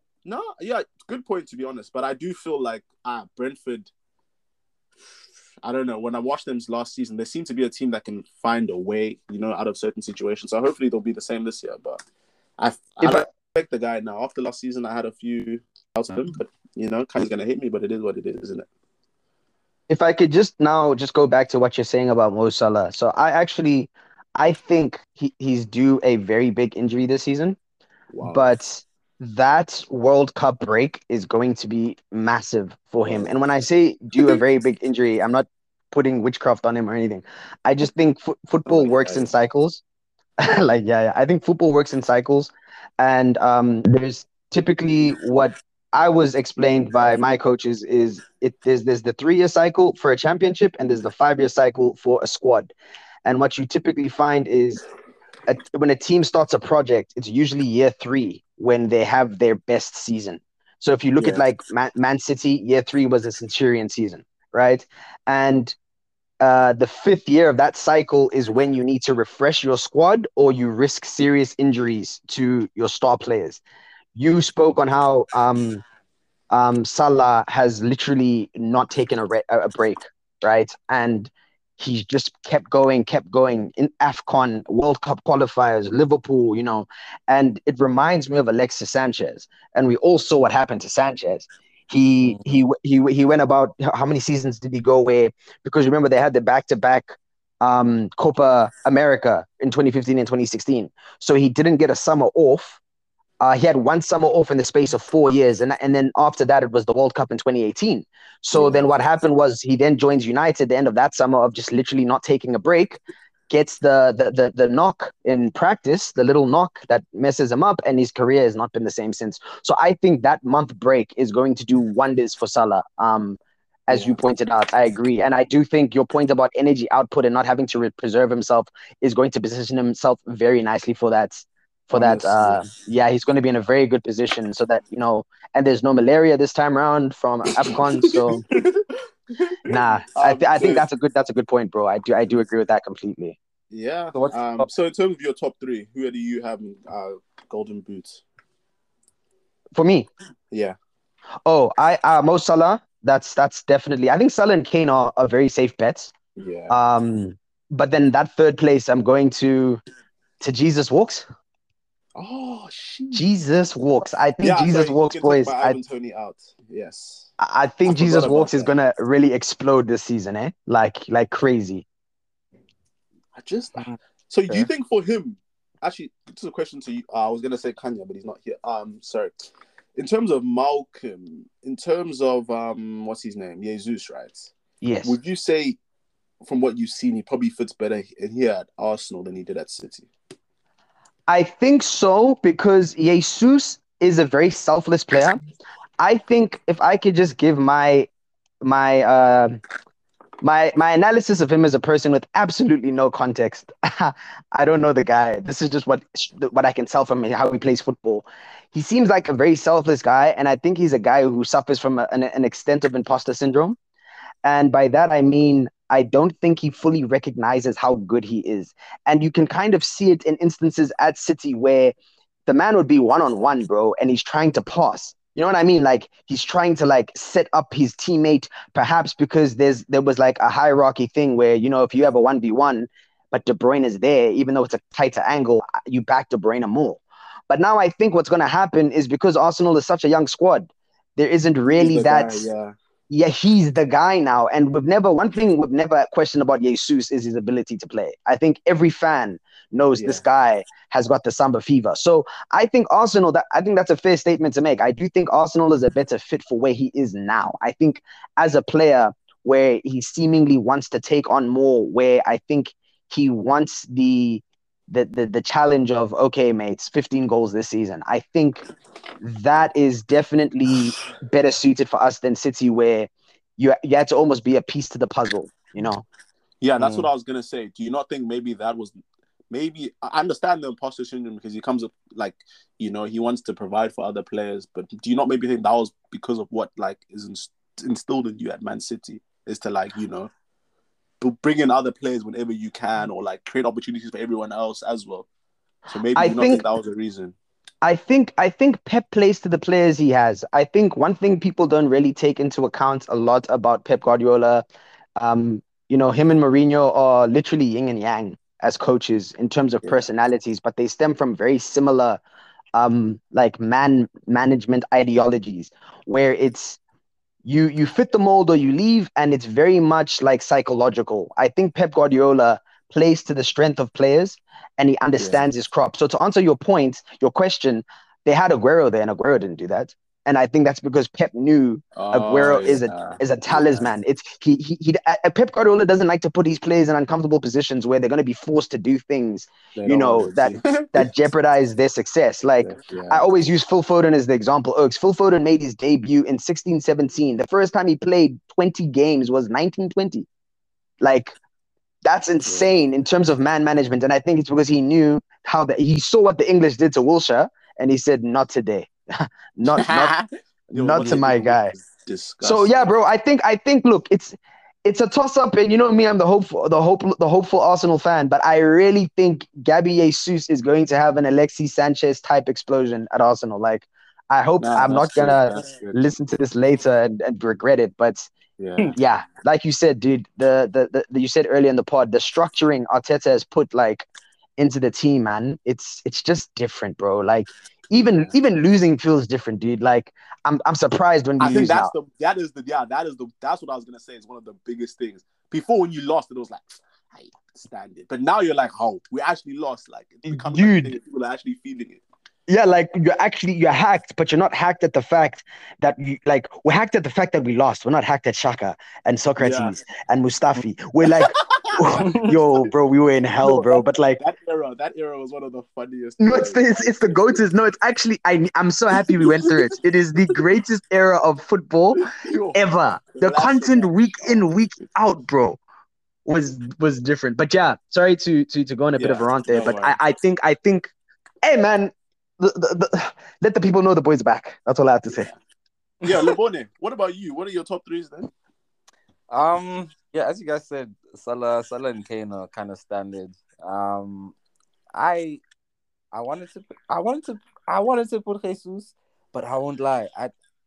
no, yeah, good point to be honest. But I do feel like ah, Brentford. I don't know. When I watched them last season, they seem to be a team that can find a way, you know, out of certain situations. So hopefully they'll be the same this year. But I, I If don't expect the guy now. After last season, I had a few doubts of him, but you know, kind of gonna hit me. But it is what it is, isn't it? If I could just now just go back to what you're saying about Mo Salah. So I actually I think he, he's due a very big injury this season, Wow. but that World Cup break is going to be massive for him. And when I say due a very big injury, I'm not putting witchcraft on him or anything. I just think fo- football yeah, works in cycles. like yeah, yeah, I think football works in cycles, and um, there's typically what I was explained by my coaches is it there's there's the three year cycle for a championship and there's the five year cycle for a squad, and what you typically find is a, when a team starts a project, it's usually year three when they have their best season. So if you look at like Man, Man City, year three was a Centurion season, right? And uh, the fifth year of that cycle is when you need to refresh your squad or you risk serious injuries to your star players. You spoke on how um, um, Salah has literally not taken a, re- a break, right? And he's just kept going, kept going in AFCON, World Cup qualifiers, Liverpool, you know. And it reminds me of Alexis Sanchez. And we all saw what happened to Sanchez. He he he he went about how many seasons did he go away? because remember they had the back to back Copa America in 2015 and 2016. So he didn't get a summer off. Uh, he had one summer off in the space of four years, and and then after that it was the World Cup in 2018. So then what happened was he then joins United at the end of that summer of just literally not taking a break, gets the the the, the knock in practice, the little knock that messes him up, and his career has not been the same since. So I think that month break is going to do wonders for Salah. Um, as Yeah. you pointed out, I agree, and I do think your point about energy output and not having to re- preserve himself is going to position himself very nicely for that. For that, uh, yeah, he's going to be in a very good position, so that you know, and there's no malaria this time around from Afcon, so nah, I, Um, th- I think so- that's a good that's a good point, bro. I do I do agree with that completely. Yeah. So what's- um, so in terms of your top three, who do you have in uh, Golden Boots? For me, Yeah. oh, I uh, Mo Salah, that's that's definitely. I think Salah and Kane are, are very safe bets. Yeah. Um, but then that third place, I'm going to to Jesus Walks. Oh, shit. Jesus Walks. I think Yeah, Jesus you Walks, boys. I, Ivan Toney out. Yes. I think I Jesus Walks is that. gonna really explode this season, eh? Like like crazy. I just Mm, so you think for him, actually, this is a question to you. Uh, I was gonna say Khanya, but he's not here. Um, sorry. In terms of Malcolm, in terms of um, what's his name, Jesus, right? Yes. Would you say, from what you've seen, he probably fits better in here at Arsenal than he did at City? I think so because Jesus is a very selfless player. I think if I could just give my my uh, my my analysis of him as a person with absolutely no context. I don't know the guy. This is just what what I can tell from how he plays football. He seems like a very selfless guy, and I think he's a guy who suffers from a, an, an extent of imposter syndrome. And by that I mean I don't think he fully recognizes how good he is. And you can kind of see it in instances at City where the man would be one on one, bro, and he's trying to pass. You know what I mean? Like he's trying to like set up his teammate, perhaps because there's there was like a hierarchy thing where you know if you have a one v one, but De Bruyne is there, even though it's a tighter angle, you back De Bruyne more. But now I think what's going to happen is because Arsenal is such a young squad, there isn't really that guy, yeah. Yeah, he's the guy now. And we've never, one thing we've never questioned about Jesus is his ability to play. I think every fan knows this guy has got the Samba fever. So I think Arsenal, that I think that's a fair statement to make. I do think Arsenal is a better fit for where he is now. I think as a player where he seemingly wants to take on more, where I think he wants the the, the the challenge of okay mates 15 goals this season i think that is definitely better suited for us than City, where you you had to almost be a piece to the puzzle. You know, Yeah, that's Mm. what I was gonna say. Do you not think maybe that was maybe I understand the imposter syndrome because he comes up like you know he wants to provide for other players, but do you not maybe think that was because of what like is inst- instilled in you at Man City is to like you know bring in other players whenever you can or like create opportunities for everyone else as well. So maybe I you think- think that was a reason. I think I think Pep plays to the players he has. I think one thing people don't really take into account a lot about Pep Guardiola, um, you know, him and Mourinho are literally yin and yang as coaches in terms of Yeah. personalities, but they stem from very similar, um, like man management ideologies, where it's you you fit the mold or you leave, and it's very much like psychological. I think Pep Guardiola plays to the strength of players, and he understands his crop. So to answer your point, your question, they had Aguero there, and Aguero didn't do that. And I think that's because Pep knew Aguero Oh, is a yeah. is a talisman. It's he he, he uh, Pep Guardiola doesn't like to put his players in uncomfortable positions where they're going to be forced to do things They you know, that- that jeopardize their success. Like yeah. I always use Phil Foden as the example. Oaks. Phil Foden made his debut in 16-17. The first time he played 20 games was 1920. Like that's insane in terms of man management. And I think it's because he knew how that he saw what the English did to Wilshere and he said, not today. not not Yo, not to my guy. Disgusting. So yeah, bro. I think I think look, it's it's a toss up, and you know me, I'm the hopeful the hope the hopeful Arsenal fan, but I really think Gabby Jesus is going to have an Alexis Sanchez type explosion at Arsenal. Like, I hope Nah, I'm not gonna good. listen to this later and, and regret it, but Yeah. yeah, like you said, dude, the, the the the you said earlier in the pod, the structuring Arteta has put like into the team, man. It's it's just different, bro. Like even even losing feels different, dude. Like I'm I'm surprised when we I think lose now. that's the that is the yeah that is the that's what I was gonna say is one of the biggest things. Before when you lost, it was like I understand it, but now you're like, oh, we actually lost. Like it's becoming like Dude. thing people are actually feeling it. Yeah, like you're actually you're hacked, but you're not hacked at the fact that you like we're hacked at the fact that we lost. We're not hacked at Xhaka and Sokratis and Mustafi. We're like, yo, bro, we were in hell, bro. But like, That era, that era was one of the funniest. no, it's the it's, it's the goaters. No, it's actually I I'm so happy we went through it. It is the greatest era of football Yo, ever. The content week in week out, bro, was was different. But yeah, sorry to to to go on a bit of a rant there, no but I. I think I think, hey man, the, the, the, let the people know the boys are back. That's all I have to say. yeah, Lebone, what about you? What are your top threes then? Um, yeah, as you guys said, Salah, Salah and Kane are kind of standard. Um, I, I wanted to, I wanted to, I wanted to put Jesus, but I won't lie. I,